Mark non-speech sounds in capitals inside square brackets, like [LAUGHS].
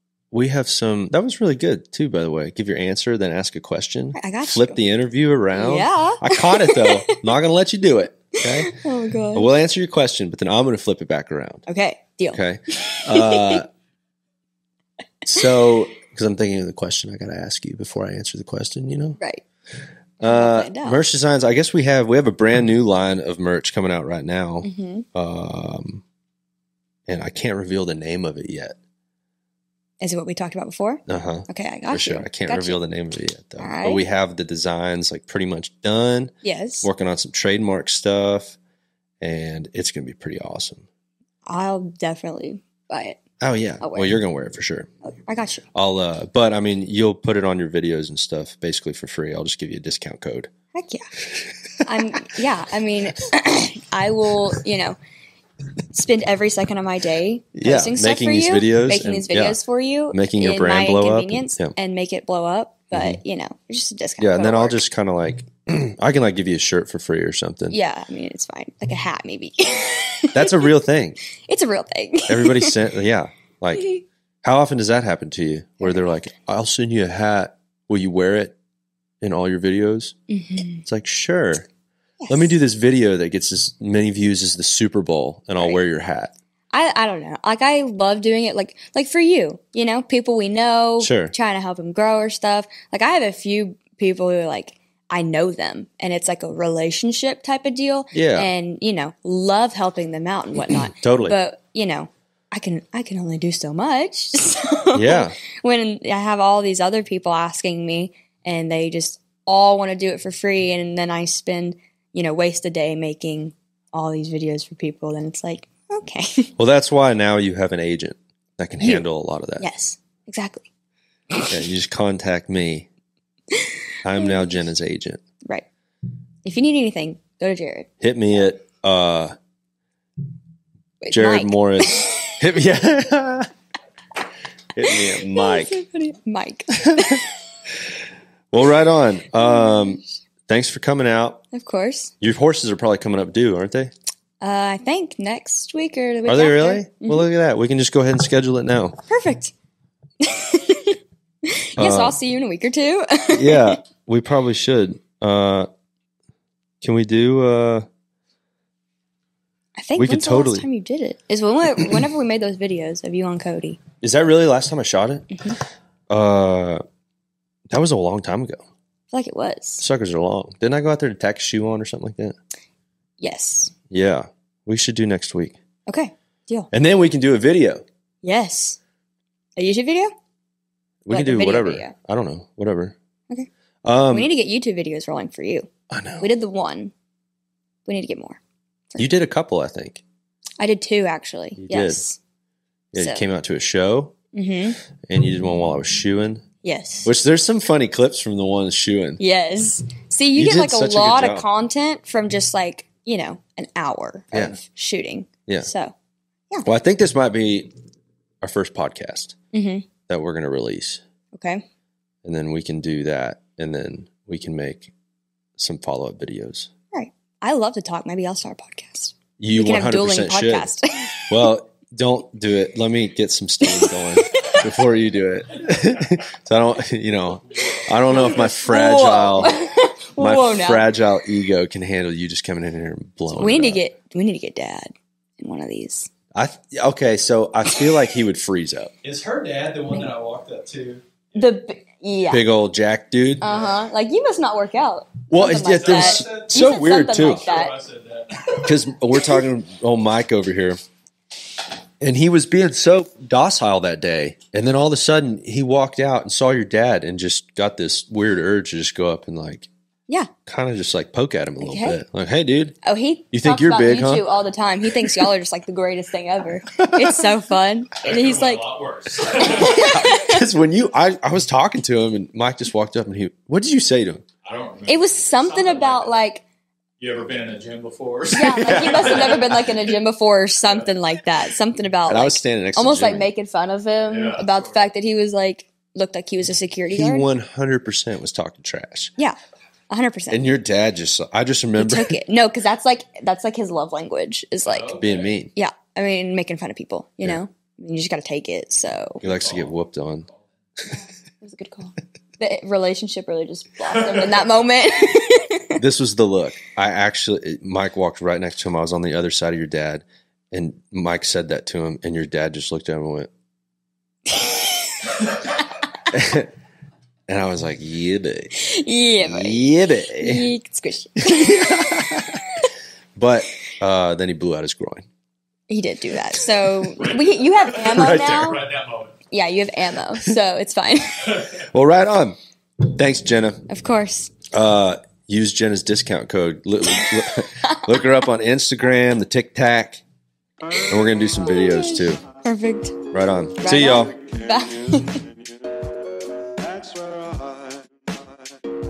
we have some. That was really good too, by the way. Give your answer, then ask a question. I got Flip you. the interview around. Yeah. I caught it though. [LAUGHS] Not gonna let you do it. Okay. Oh, God. We'll answer your question, but then I'm gonna flip it back around. Okay, deal. Okay. [LAUGHS] Uh, so, because I'm thinking of the question I got to ask you before I answer the question, you know, Right. uh, merch designs. I guess we have we have a brand new line of merch coming out right now, hmm um, and I can't reveal the name of it yet. Is it what we talked about before? Uh huh. Okay, I got For you. sure, I can't Got reveal you. the name of it yet though. All But we have the designs like pretty much done. Yes, Working on some trademark stuff, and it's gonna be pretty awesome. I'll definitely buy it. Oh yeah. I'll Well, you're gonna wear it for sure. Oh, I got you. I'll uh but I mean you'll put it on your videos and stuff basically for free. I'll just give you a discount code. Heck yeah. [LAUGHS] I'm yeah, I mean [CLEARS THROAT] I will, you know, spend every second of my day Yeah, posting stuff making for these you, videos making and- these yeah, videos for you, making your brand blow up and- yeah. and make it blow up. But you know, it's just a discount. Yeah, and then I'll work. just kind of like [CLEARS THROAT] I can like give you a shirt for free or something. yeah, I mean it's fine, like a hat maybe. [LAUGHS] That's a real thing. it's a real thing. Everybody [LAUGHS] sent yeah. Like how often does that happen to you where they're like, I'll send you a hat. Will you wear it in all your videos? Mhm. It's like, sure. Let me do this video that gets as many views as the Super Bowl and I'll Right. wear your hat. I, I don't know. Like I love doing it. Like like for you, you know, people we know, Sure. trying to help them grow or stuff. Like I have a few people who are like I know them, and it's like a relationship type of deal. Yeah. and you know, love helping them out and whatnot. [CLEARS THROAT] Totally. But you know, I can I can only do so much. [LAUGHS] So yeah. when I have all these other people asking me, and they just all want to do it for free, and then I spend you know waste a day making all these videos for people, then it's like okay, [LAUGHS] Well, that's why now you have an agent that can You. handle a lot of that. yes, exactly. Yeah, you just contact me. [LAUGHS] I'm now Jena's agent. Right. If you need anything, go to Jarrod. Hit me at uh, Wait, Jarrod Mike. Morris. [LAUGHS] Hit me, yeah. Hit me at Mike. So funny. Mike. Well, right on. Um, thanks for coming out. of course. Your horses are probably coming up due, aren't they? Uh, I think next week or the week Are they after. really? Mhm. Well, look at that. We can just go ahead and schedule it now. Perfect. [LAUGHS] yes, Uh, I'll see you in a week or two. [LAUGHS] yeah, we probably should. Uh, can we do? Uh, I think we could the totally- last time you did it? Is when we- whenever we made those videos of you on Cody. is that really last time I shot it? Mhm. Uh, that was a long time ago. I feel like it was. Suckers are long. Didn't I go out there to tack a shoe on or something like that? Yes. Yeah, we should do next week, Okay. Deal. and then we can do a video. Yes. A YouTube video? We Like can a do video whatever. video. I don't know. Whatever. Okay. Um, we need to get YouTube videos rolling for you. I know. We did the one. We need to get more. You did a couple, I think. I did two actually. You did. yes. So- you came out to a show, Mm-hmm. and you did one while I was shoeing. Yes. Which there's some funny clips from the ones shoeing. yes. See, you, You get did like a such a good lot of job. content from just like, you know, an hour Yeah. of shooting. Yeah. So, yeah. Well, I think this might be our first podcast mm-hmm. that we're going to release, okay. and then we can do that, and then we can make some follow up videos. Right. I love to talk. Maybe I'll start a podcast. You one hundred dueling percent should. podcast. [LAUGHS] Well, don't do it. Let me get some steam going [LAUGHS] before you do it. [LAUGHS] so I don't, you know, I don't know if my fragile, my Whoa, now. fragile ego can handle you just coming in here and blowing. we it need to up. get we need to get dad in one of these. I okay, so I feel like he would freeze up. Is her dad the one that I walked up to? The b- yeah. Big old Jack dude. Uh huh. Like you must not work out. well, it's, like yeah, it that. so You said weird something too. like that. Sure, I said that. [LAUGHS] because we're talking old Mike over here, and he was being so docile that day, and then all of a sudden he walked out and saw your dad, and just got this weird urge to just go up and like Yeah. kind of just like poke at him a little hey. bit, like, "Hey, dude, Oh, he. You think talks you're about big, you huh? all the time. He thinks y'all are just like the greatest thing ever. [LAUGHS] It's so fun, and he's like, went a lot worse. [LAUGHS] [LAUGHS] because when you I, I was talking to him, and Mike just walked up and he, what did you say to him? I don't remember. it was something, Something about like like, You ever been in a gym before? yeah, like he must have never been like in a gym before or something like that. Something about And I was standing next to him. almost to like making fun of him Yeah, about the fact that he was like looked like he was a security He guard. one hundred percent was talking trash, Yeah, hundred percent. and your dad just I just He remember took it. No, because that's like that's like his love language is oh, like Oh. being mean. yeah. I mean, making fun of people. You Yeah. know, you just got to take it. So He likes to get whooped on. it was a good call. The relationship really just blossomed in that moment. [LAUGHS] this was the look. I actually, Mike walked right next to him. I was on the other side of your dad, and Mike said that to him, and your dad just looked at him and went, [LAUGHS] [LAUGHS] and I was like, "Yeah, babe. yeah, buddy. yeah, babe." You squish. But uh, then he blew out his groin. he did do that. So we, you have [LAUGHS] ammo Right now. Right that moment. Yeah, you have ammo, so it's fine. [LAUGHS] Well, right on. Thanks, Jena. of course. Uh, use Jena's discount code. Look, look, look her up on Instagram, the Tic Tac, and we're gonna do some videos too. Perfect. Right on. Right See y'all. Bye. [LAUGHS]